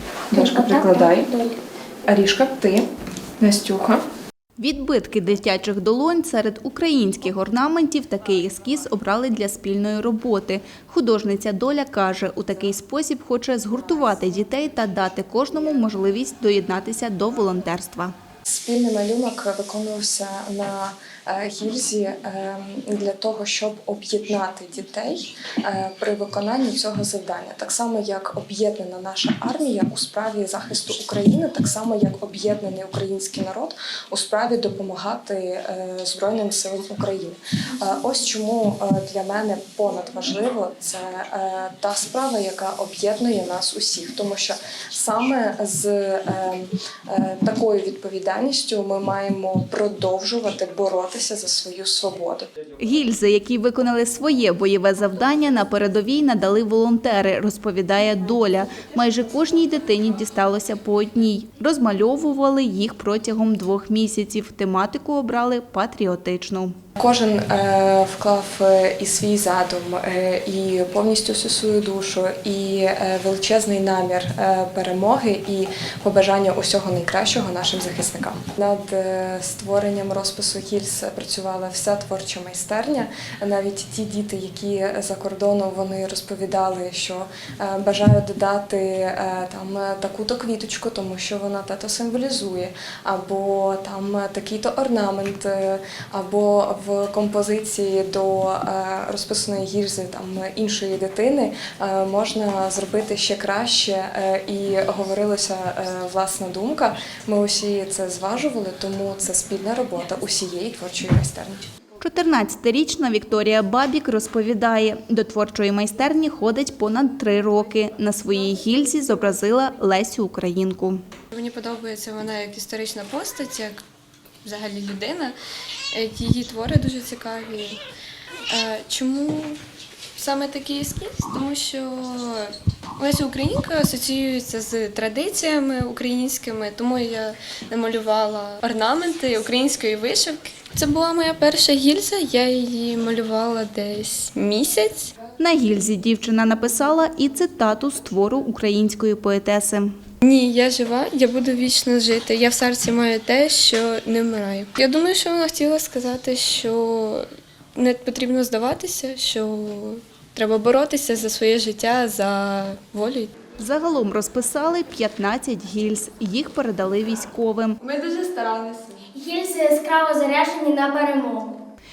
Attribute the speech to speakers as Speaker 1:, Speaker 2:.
Speaker 1: Дашка, прикладай. Арішка, ти. Настюха.
Speaker 2: Відбитки дитячих долонь серед українських орнаментів такий ескіз обрали для спільної роботи. Художниця Доля каже, у такий спосіб хоче згуртувати дітей та дати кожному можливість доєднатися до волонтерства.
Speaker 1: Спільний малюнок виконувався на гільзі е, для того, щоб об'єднати дітей е, при виконанні цього завдання. Так само, як об'єднана наша армія у справі захисту України, так само як об'єднаний український народ у справі допомагати е, Збройним силам України. Е, Ось чому е, для мене понад важливо це е, та справа, яка об'єднує нас усіх, тому що саме з е, е, такою відповідальністю ми маємо продовжувати боротися за свою свободу.
Speaker 2: Гільзи, які виконали своє бойове завдання, на передовій надали волонтери, розповідає Доля. Майже кожній дитині дісталося по одній. Розмальовували їх протягом двох місяців. Тематику обрали патріотичну.
Speaker 1: Кожен е, вклав е, і свій задум, е, і повністю всю свою душу, і величезний намір перемоги і побажання усього найкращого нашим захисникам. Над створенням розпису гільз працювала вся творча майстерня. Навіть ті діти, які за кордоном вони розповідали, що бажають додати там таку-то квіточку, тому що вона тато символізує, або там такий-то орнамент, або в композиції до е, розписаної гільзи там іншої дитини е, можна зробити ще краще, е, і говорилася власна думка. Ми усі це зважували, тому це спільна робота усієї творчої майстерні.
Speaker 2: 14-річна Вікторія Бабік розповідає, до творчої майстерні ходить понад три роки. На своїй гільзі зобразила Лесю Українку.
Speaker 3: Мені подобається вона як історична постать, як взагалі людина. Її твори дуже цікаві. Е, Чому саме такий ескіз? Тому що Леся Українка асоціюється з традиціями українськими, тому я намалювала орнаменти української вишивки. Це була моя перша гільза, я її малювала десь місяць.
Speaker 2: На гільзі дівчина написала і цитату з твору української поетеси.
Speaker 3: Ні, я жива, я буду вічно жити. Я в серці маю те, що не вмираю. Я думаю, що вона хотіла сказати, що не потрібно здаватися, що треба боротися за своє життя, за волю.
Speaker 2: Загалом розписали 15 гільз. Їх передали військовим.
Speaker 3: Ми дуже старалися.
Speaker 4: Гільзи яскраво заряджені на перемогу.